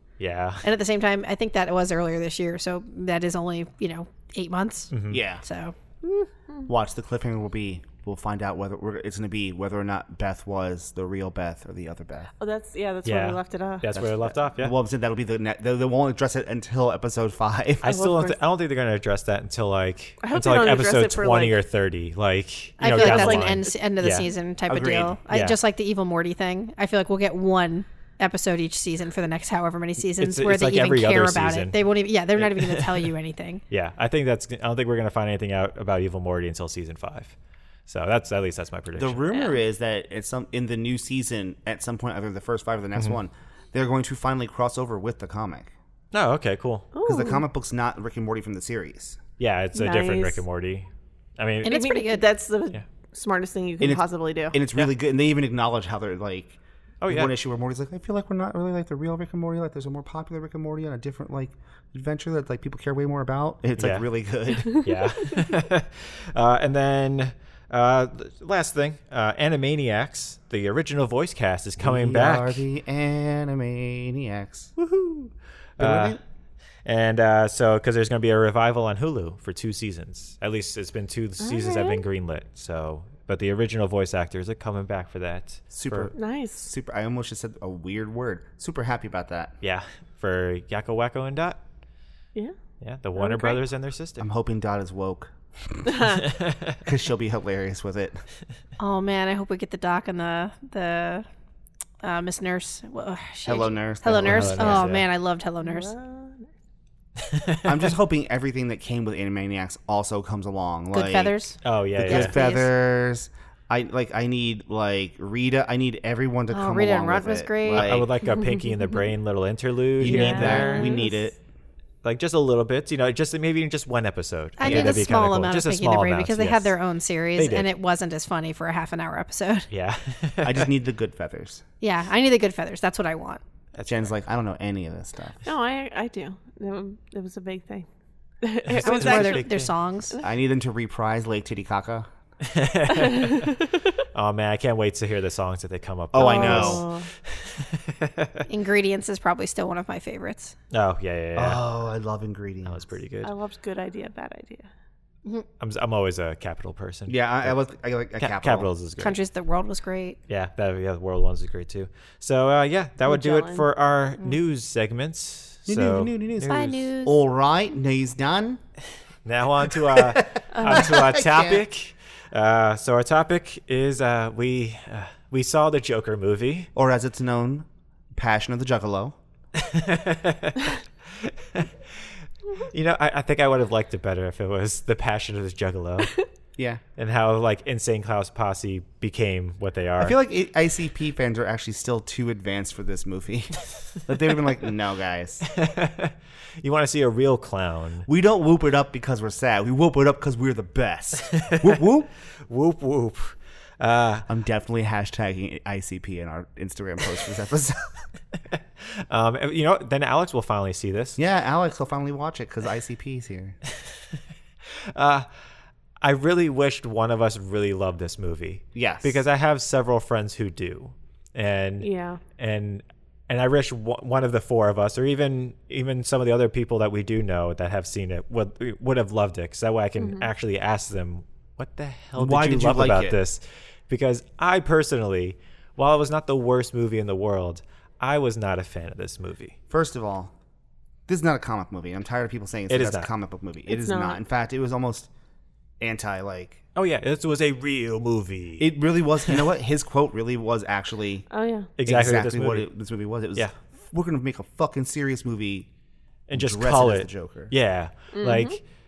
Yeah. And at the same time, I think that was earlier this year, so that is only you know eight months. Mm-hmm. yeah. So Watch, the cliffhanger will be, we'll find out whether, we're, it's going to be whether or not Beth was the real Beth or the other Beth. Oh, that's yeah. That's yeah. where we left it off. That's, where it left off. Yeah. Well, I'm saying that'll be the, ne- they, they won't address it until episode five. I still of don't. Th- I don't think they're going to address that until like hope until they like don't address episode it for, twenty like- or thirty. Like you I know, feel like down that's the like line. end, end of the Yeah. season type Agreed. of deal. Yeah. I, just like the evil Morty thing. I feel like we'll get one episode each season for the next however many seasons It's- where it's they like even every care other about season. it. They won't even. Yeah, they're not even going to tell you anything. Yeah, I think that's. I don't think we're going to find anything out about Evil Morty until season five. So that's at least that's my prediction. The rumor is that at some in the new season, at some point, either the first five or the next one, they're going to finally cross over with the comic no, okay, cool. Oh, because the comic book's not Rick and Morty from the series, Yeah, it's a different Nice. Rick and Morty. I mean, And I it's mean, pretty good. That's the smartest thing you can it's- possibly do. and it's really good. And they even acknowledge how they're like. Oh, yeah. One issue where Morty's like, I feel like we're not really like the real Rick and Morty. Like, there's a more popular Rick and Morty on a different like adventure that like people care way more about. It's Yeah. like really good. yeah. uh, and then uh, th- last thing, uh, Animaniacs, the original voice cast is coming We back. are the Animaniacs. Uh, and uh, so, because there's going to be a revival on Hulu for two seasons, at least it's been two seasons that have been greenlit. So, but the original voice actors are coming back for that. Super, For, nice. super. I almost just said a weird word. Super happy about that. yeah, for Yakko Wacko and Dot. Yeah. Yeah, Oh, the Warner great. Brothers and their sister. I'm hoping Dot is woke. Because she'll be hilarious with it. Oh man, I hope we get the doc and the the uh, Miss Nurse. Wha- oh, she- Hello, nurse. Hello, Nurse. Hello, Nurse, oh yeah. man, I loved Hello Nurse. Uh, I'm just hoping everything that came with Animaniacs also comes along. Good like, feathers. Oh yeah, Good yeah. please. feathers. I like. I need like Rita. I need everyone to come Oh, Rita and along Runt with was it. great. Like, I would like a Pinky and the Brain little interlude you here need and that. there. We need it. like just a little bit, you know, just maybe even just one episode. I think did a that'd be kinda small cool. amount just of a Pinky small and the Brain amount, because they yes. had their own They series did. and it wasn't as funny for a half an hour episode. Yeah. I just need the good feathers. yeah, I need the good feathers. That's what I want. Jen's like, I don't know any of this stuff. No, I I do. No, It was a big thing. I was Or That's their, big their thing. songs. I need them to reprise Lake Titicaca. oh man, I can't wait to hear the songs that they come up. Oh, with. I know. Ingredients is probably still one of my favorites. Oh yeah, yeah, yeah. Oh, I love ingredients. that was pretty good. Oh. I loved good idea, bad idea. I'm, I'm always a capital person. Yeah, I, I was. I like a Ca- capital. capitals is great. Countries, the world was great. Yeah, that yeah, the world ones is great too. So uh, yeah, that would do it for our news segments. New, So new, new, new, news. Bye, news. All right, news done. now on to our Uh-huh. onto our topic. Uh, so our topic is uh, we uh, we saw the Joker movie. Or as it's known, Passion of the Juggalo. You know, I, I think I would have liked it better if it was the passion of this juggalo Yeah. and how like Insane Klaus Posse became what they are. I feel like I- ICP fans are actually still too advanced for this movie. like they've been like, no, guys, you want to see a real clown. we don't whoop it up because we're sad. We whoop it up because we're the best. whoop whoop. Whoop whoop. Uh, I'm definitely hashtagging ICP in our Instagram post for this episode. um, and, you know, then Alex will finally see this. yeah, Alex will finally watch it because ICP's here. I really wished one of us really loved this movie. Yes. Because I have several friends who do. And Yeah. and and I wish one one of the four of us, or even even some of the other people that we do know that have seen it, would would have loved it. Because that way, I can actually ask them, "What the hell did Why you did you love like about it?" this?" Because I personally, while it was not the worst movie in the world, I was not a fan of this movie. First of all, this is not a comic movie. I'm tired of people saying it's It the is best not. comic book movie. It It's is not. not. In fact, it was almost anti like. Oh yeah, this was a real movie. It really was. You know what? His quote really was actually Oh yeah. exactly, what this what movie- it, this movie was. It was. Yeah. We're gonna make a fucking serious movie. and just dress it call as the it Joker. Yeah, like